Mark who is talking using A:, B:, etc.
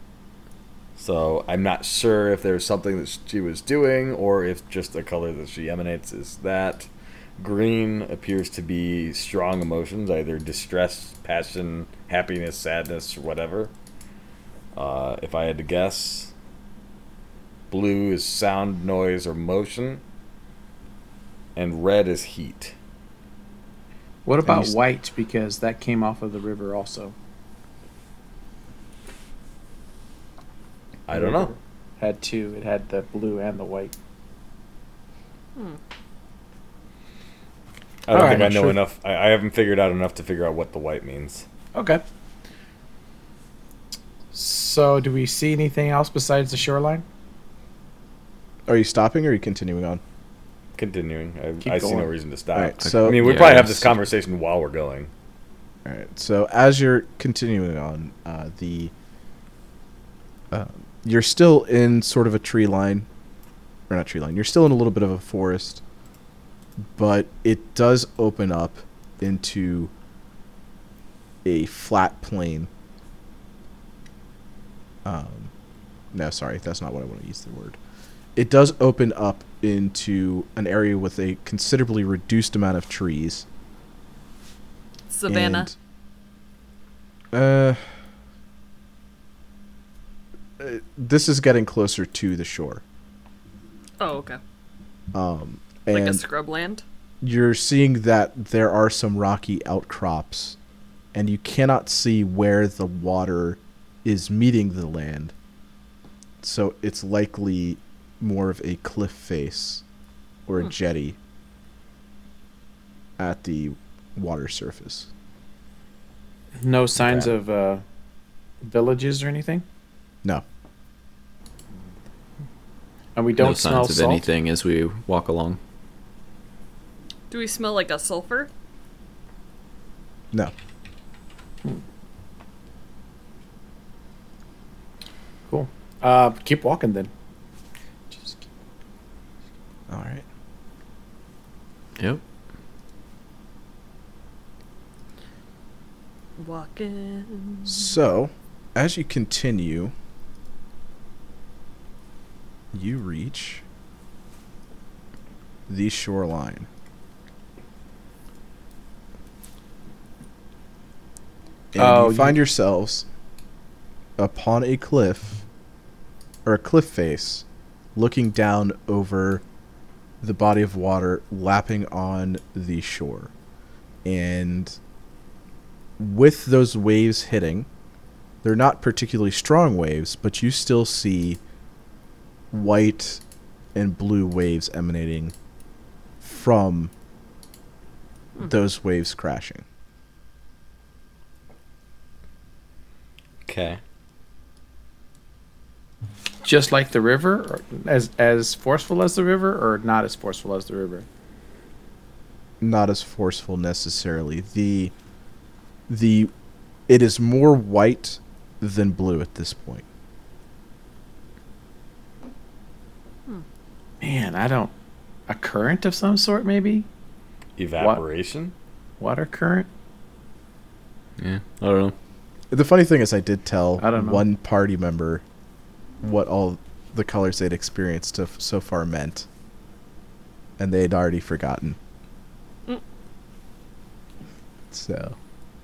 A: So I'm not sure if there's something that she was doing, or if just the color that she emanates is that. Green appears to be strong emotions, either distress, passion, happiness, sadness, whatever. Uh, if I had to guess, blue is sound, noise, or motion and red is heat.
B: What about
C: he's-
B: white? Because that came off of the river also.
A: I don't know.
B: Had two. It had the blue and the white.
A: I don't
B: Alright,
A: think I know
B: sure.
A: enough. I, I haven't figured out enough to figure out what the white means.
B: Okay. So, do we see anything else besides the shoreline?
C: Are you stopping or are you continuing on?
A: Continuing,
B: Keep
A: I, I see no
B: going.
A: reason to stop.
C: Alright, so-
A: I mean, we probably have this
D: Yes.
A: conversation while we're going.
C: All right. So as you're continuing on, uh, the uh, you're still in sort of a tree line, or not tree line. You're still in a little bit of a forest, but it does open up into a flat plain. Um, no, sorry, that's not what I want to use the word. It does open up into an area with a considerably reduced amount of trees.
E: Savannah.
C: And, uh, uh, this is getting closer to the shore.
E: oh, okay.
C: Um,
E: Like
C: and
E: a scrubland.
C: you're seeing that there are some rocky outcrops, and you cannot see where the water is meeting the land. So it's likely more of a cliff face or
E: Hmm.
C: a jetty at the water surface.
B: No signs of uh, villages or anything.
C: No.
B: And we don't
D: no
B: smell
D: signs of
B: salt.
D: anything as we walk along.
E: Do we smell like a sulfur?
C: No.
B: Cool. Uh, keep walking then. Just keep-
C: All right.
D: Yep.
E: Walking.
C: So, as you continue, you reach the shoreline. And
B: Oh,
C: you
B: you-
C: find yourselves upon a cliff or a cliff face looking down over the body of water lapping on the shore. And with those waves hitting, they're not particularly strong waves, but you still see white and blue waves emanating from those waves crashing.
A: Okay.
B: Just like the river, or as as forceful as the river, or not as forceful as the river.
C: Not as forceful necessarily. The the it is more white than blue at this point.
B: Man, I don't. A current of some sort, maybe
A: Evaporation?
B: water current.
D: Yeah. I don't know.
C: The funny thing is I did tell
B: I don't know.
C: one party member what all the colors they'd experienced to, so far meant. And they had already forgotten. So